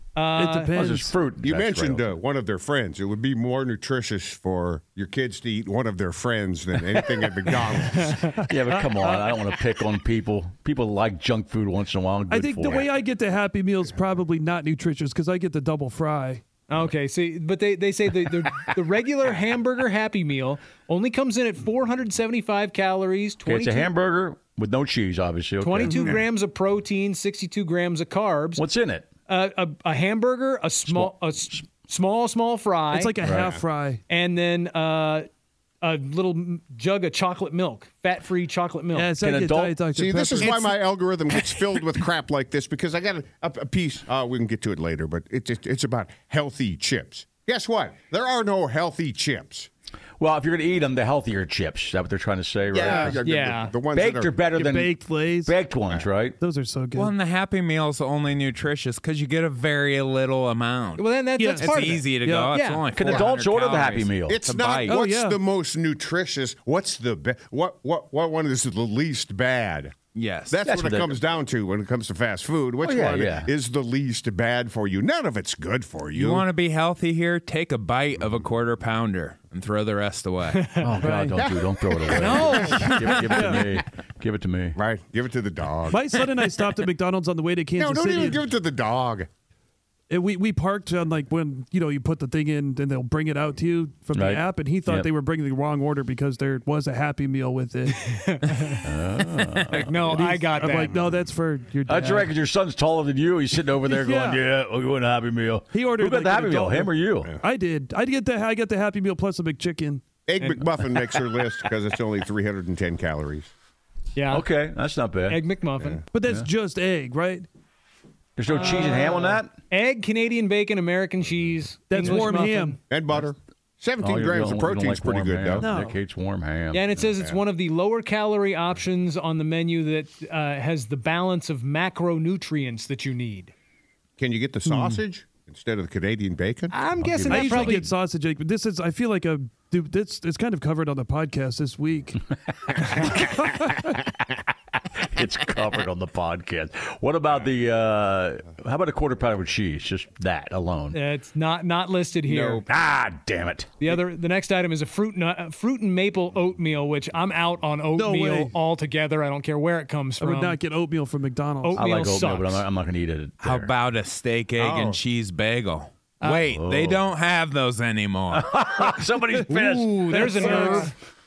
Uh, it Oh, depends. there's fruit. You That's mentioned right. uh, one of their friends. It would be more nutritious for your kids to eat one of their friends than anything at McDonald's. yeah, but come on. I don't want to pick on people. People like junk food once in a while. and I good think for the it. way I get the Happy Meal is probably not nutritious because I get the double fry. Oh, Okay, see, but they, they say the, the the regular hamburger Happy Meal only comes in at 475 calories, Okay, it's 22, a hamburger with no cheese, obviously. Okay. Mm-hmm. 22 grams of protein, 62 grams of carbs. What's in it? a, a, a hamburger, a small, a s- small, small fry. It's like a half fry. and then uh, a little m- jug of chocolate milk, fat-free chocolate milk. Yeah, it's Can like a adult- Diet Dr. See, this is Pepper. why my algorithm gets filled with crap like this because I got a, a, a piece. Uh, we can get to it later, but it's it's it's about healthy chips. Guess what? There are no healthy chips. Well, if you're going to eat them, the healthier chips. Is that what they're trying to say, right? the, the- Yeah. the ones Baked that are better Your than baked Lay's. baked ones, right? Those are so good. Well, and the Happy Meal's only nutritious because you get a very little amount. Well, then that, Yeah. that's it's part easy of to Yeah. go. It's Yeah. only Can adults 400 order the Happy calories. Meal? It's a not bite. Oh, what's yeah. the most nutritious. What's the be- what what what one is the least bad? Yes. That's That's, what what it they- comes down to when it comes to fast food. Which Oh, yeah, one yeah. is the least bad for you? None of it's good for you. You want to be healthy here? Take a bite of a quarter pounder and throw the rest away. Oh, God, don't do Don't throw it away. no. Give, give it to me. Give it to me. right? Give it to the dog. my son and I stopped at McDonald's on the way to Kansas no, don't City. even give it to the dog. and we, we parked on like when you know you put the thing in and they'll bring it out to you from Right. the app and he thought Yep. they were bringing the wrong order because there was a happy meal with it Like, no, I got i'm that. like no that's for your dad That's right, because your son's taller than you. He's sitting over there Yeah. going, yeah, we're going to Happy Meal. He ordered, Who got like, the an Happy Meal, adult- him or you? i did i get the i got the happy meal plus a mcchicken Egg McMuffin makes her list because it's only 310 calories. yeah, Okay, that's not bad. Egg McMuffin, but that's just egg right There's no cheese and ham on that? egg, Canadian bacon, American cheese. that's English warm muffin. ham And butter. 17 Oh, you don't- grams of you don't protein's like pretty warm good, ham. though. No. Nick hates warm ham. Yeah, and it says it's one of the lower calorie options on the menu that uh, has the balance of macronutrients that you need. Can you get Hmm. the sausage instead of the Canadian bacon? I'm guessing i that usually probably get sausage egg but this is i feel like a dude this it's kind of covered on the podcast this week gets covered on the podcast. What about the? Uh, how about a quarter pounder with cheese? Just that alone. It's not not listed here. Ah, damn it! The other, the next item is a fruit nut, uh, fruit and maple oatmeal, which I'm out on oatmeal way. altogether. I don't care where it comes I from. would not get oatmeal from McDonald's. Oatmeal I like oatmeal, sucks. but I'm not, I'm not going to eat it. How there. about a steak, egg, Oh. and cheese bagel? Wait, Oh. they don't have those anymore. somebody's pissed? Ooh, there's a That sucks. nerve.